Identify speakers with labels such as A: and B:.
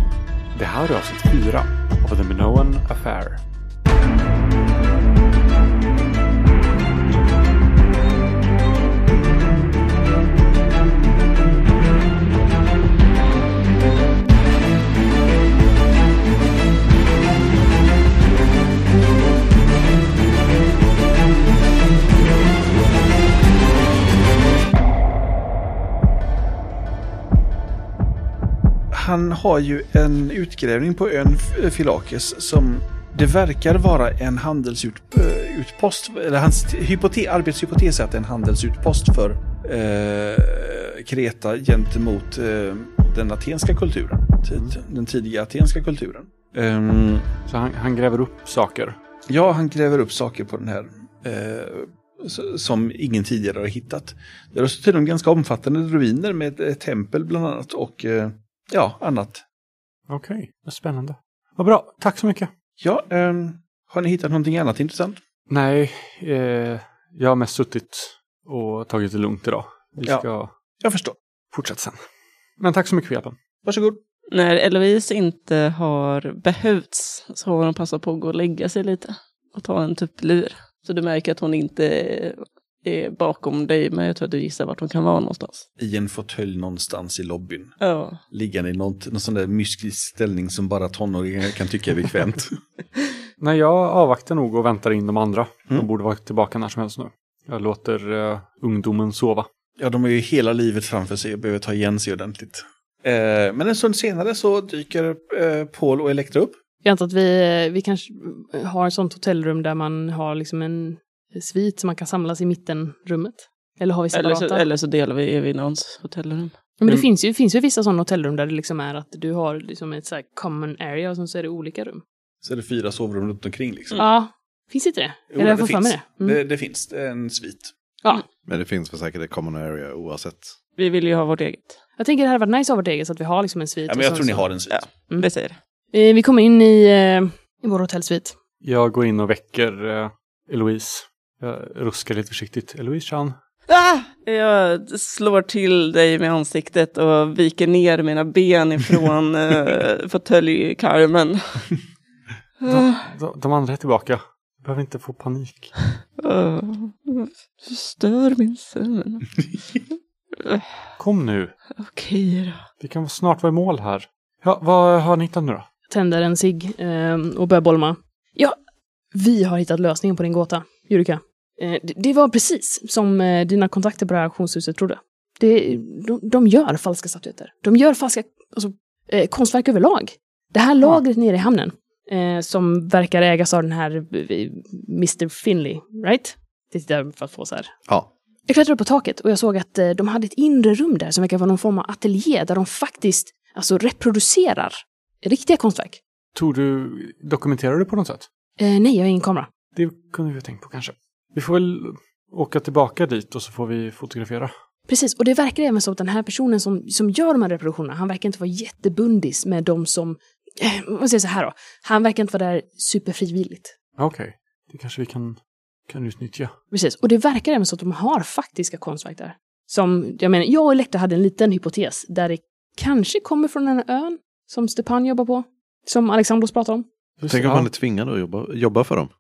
A: Det här är avsnitt 4 av The Minoan Affair.
B: Han har ju en utgrävning på ön F- Filakes som det verkar vara en handelsutpost. Eller hans t- hypote, arbetshypotes är att det är en handelsutpost för eh, Kreta gentemot eh, den atenska kulturen. Tid, Den tidiga atenska kulturen. Ehm,
A: Så han, han gräver upp saker.
B: Ja, han gräver upp saker på den här eh, s- som ingen tidigare har hittat. Det är också tydligen ganska omfattande ruiner med ett, ett tempel bland annat och eh, ja, annat.
A: Okej, vad spännande. Vad bra, tack så mycket.
B: Ja, ehm, har ni hittat någonting annat intressant?
A: Nej, eh, jag har mest suttit och tagit det lugnt idag. Vi
B: Ja.
A: ska
B: Jag förstår.
A: fortsätta sen. Men tack så mycket för hjälpen.
B: Varsågod.
C: När Eloise inte har behövts så har hon passat på att gå och lägga sig lite och ta en tupplur. Så du märker att hon inte är bakom dig, men jag tror att du gissar vart hon kan vara någonstans.
B: I en fåtölj någonstans i lobbyn.
C: Ja,
B: Liggande i någon, någon sån där myskig ställning som bara tonåringar kan tycka är bekvämt.
A: Nej, jag avvaktar nog och väntar in de andra. De
B: Mm.
A: borde vara tillbaka när som helst nu. Jag låter eh, ungdomen sova.
B: ja, de har ju hela livet framför sig och behöver ta igen sig ordentligt. Eh, men en stund senare så dyker eh, Paul och Elektra upp.
D: Jag antar att vi, eh, vi kanske har ett sånt hotellrum där man har liksom en svit som man kan samlas i mittenrummet. Eller har vi
C: eller
D: separata?
C: så, eller så delar vi Evi någons hotellrum.
D: Ja, men det
A: Mm.
D: finns, ju, finns ju vissa sådana hotellrum där det liksom är att du har liksom ett så här common area och sen så är det olika rum.
B: Så är det fyra sovrum runt omkring liksom.
D: Ja, finns inte Mm. det?
B: Jo,
D: eller jag
B: det
D: får för mig
B: finns.
D: det. Mm.
B: Det, det finns det är en svit.
E: Mm. Men det finns väl säkert ett common area oavsett.
C: Vi vill ju ha vårt eget.
D: Jag tänker det hade varit nice att ha vårt eget så att vi har liksom en svit.
B: Ja,
D: och
B: men jag
D: sen
B: tror ni
D: så-
B: har en svit.
C: Ja.
D: Mm.
C: Det säger det.
D: Eh, Vi kommer in i, eh, i vår hotellsvit.
A: Jag går in och väcker eh, Eloise. Jag ruskar lite försiktigt. Eloise Chan.
C: Ah! Jag slår till dig med ansiktet och viker ner mina ben ifrån eh, fåtöljkarmen.
A: De, de, de andra är tillbaka. Du behöver inte få panik.
C: Ah, Du stör min sömn.
A: Kom nu.
C: Okej då.
A: Vi kan snart vara i mål här. Ja, vad har ni hittat nu då?
D: Tänder en cigg eh, och börjar bolma. Ja, vi har hittat lösningen på din gåta, Jurika. Eh, det, det var precis som eh, dina kontakter på det här auktionshuset trodde. Det, de, de gör falska statyetter. De gör falska alltså, eh, konstverk överlag. Det här lagret nere i hamnen, eh, som verkar ägas av den här eh, Mr. Finley, right? Det tittar för att få så här
E: Ja.
D: jag klättrade upp på taket och jag såg att eh, de hade ett inre rum där som verkar vara någon form av ateljé där de faktiskt alltså, reproducerar riktiga konstverk.
A: Tog du, dokumenterade du på något sätt?
D: Eh, nej, jag har ingen kamera.
A: Det kunde vi ha tänkt på kanske. Vi får väl åka tillbaka dit och så får vi fotografera.
D: Precis, och det verkar även som att den här personen som, som gör de här reproduktionerna, han verkar inte vara jättebundis med de som... Eh, man säger så här då. Han verkar inte vara där superfrivilligt.
A: Ja, Okej, det kanske vi kan, kan utnyttja.
D: Precis, och det verkar även som att de har faktiska konstverk där. Som, jag menar, jag och Elektra hade en liten hypotes där det kanske kommer från den här ön som Stepan jobbar på. Som Alexandros pratar om.
A: Just
E: Tänk
A: det,
E: om
A: ja.
E: man är tvingad att jobba, jobba för dem.